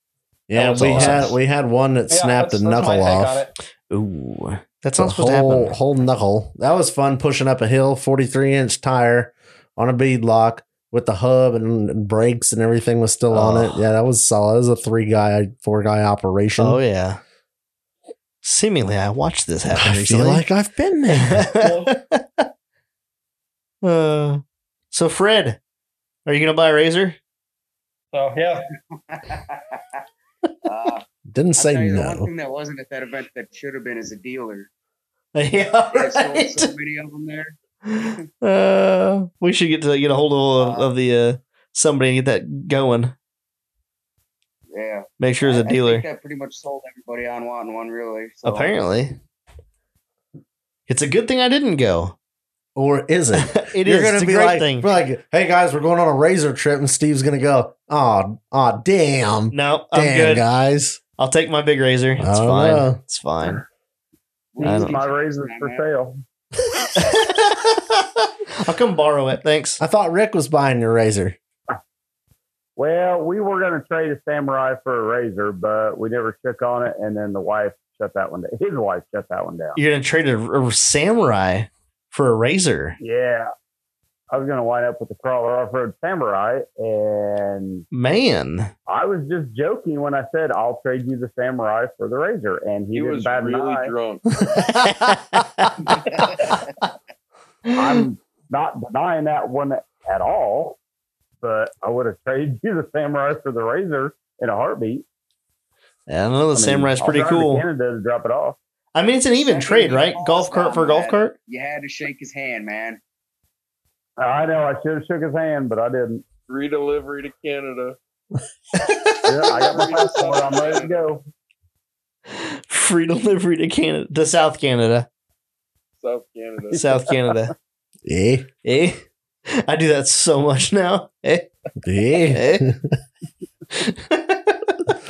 Yeah, was we awesome. had we had one that Yeah, snapped that's- a that's my knuckle take on off. it. Ooh, that's not The supposed whole, to happen. Oh, Whole knuckle. That was fun pushing up a hill, 43 inch tire on a bead lock with the hub and, and brakes and everything was still on it. Oh. Yeah, that was solid. It was a three guy, four guy operation. Oh yeah. Seemingly, I watched this happen I feel recently. like I've been there. uh, so Fred, are you gonna buy a razor? So yeah, uh, Didn't I'll say tell you the one no. thing that wasn't at that event that should have been is a dealer. yeah, They sold right. so many of them there. uh, we should get to get a hold of, of the uh, somebody and get that going. Yeah. Make sure it's a I- I dealer. think that pretty much sold everybody on wanting one, really. So. Apparently, it's a good thing I didn't go. Or is it? It You're is, gonna it's a be great like, thing. we're like, hey guys, we're going on a razor trip, and Steve's gonna go, oh, oh, damn, No, I'm damn, good. guys. I'll take my big razor. It's I don't fine. know. It's fine. I don't- My razor's for sale. I'll come borrow it. Thanks. I thought Rick was buying your razor. Well, we were going to trade a samurai for a razor, but we never shook on it. And then the wife shut that one down. His wife shut that one down. You're gonna trade a, a samurai for a razor. Yeah. I was going to wind up with the crawler off road samurai. And Man, I was just joking when I said, I'll trade you the samurai for the razor. And he, He didn't was bat an really eye. drunk. I'm not denying that one at all, but I would have traded you the samurai for the razor in a heartbeat. I don't know. The I mean, samurai's I'll pretty drive to cool. Canada to drop it off. I mean, it's an even Second trade, he right? falls Golf cart down for golf bad. cart. You had to shake his hand, man. I know I should have shook his hand, but I didn't. Free delivery to Canada. Yeah, I got my passport. I'm ready to go. Free delivery to Canada, to South Canada, South Canada. South Canada. Eh? Eh? I do that so much now. Eh, Yeah. eh.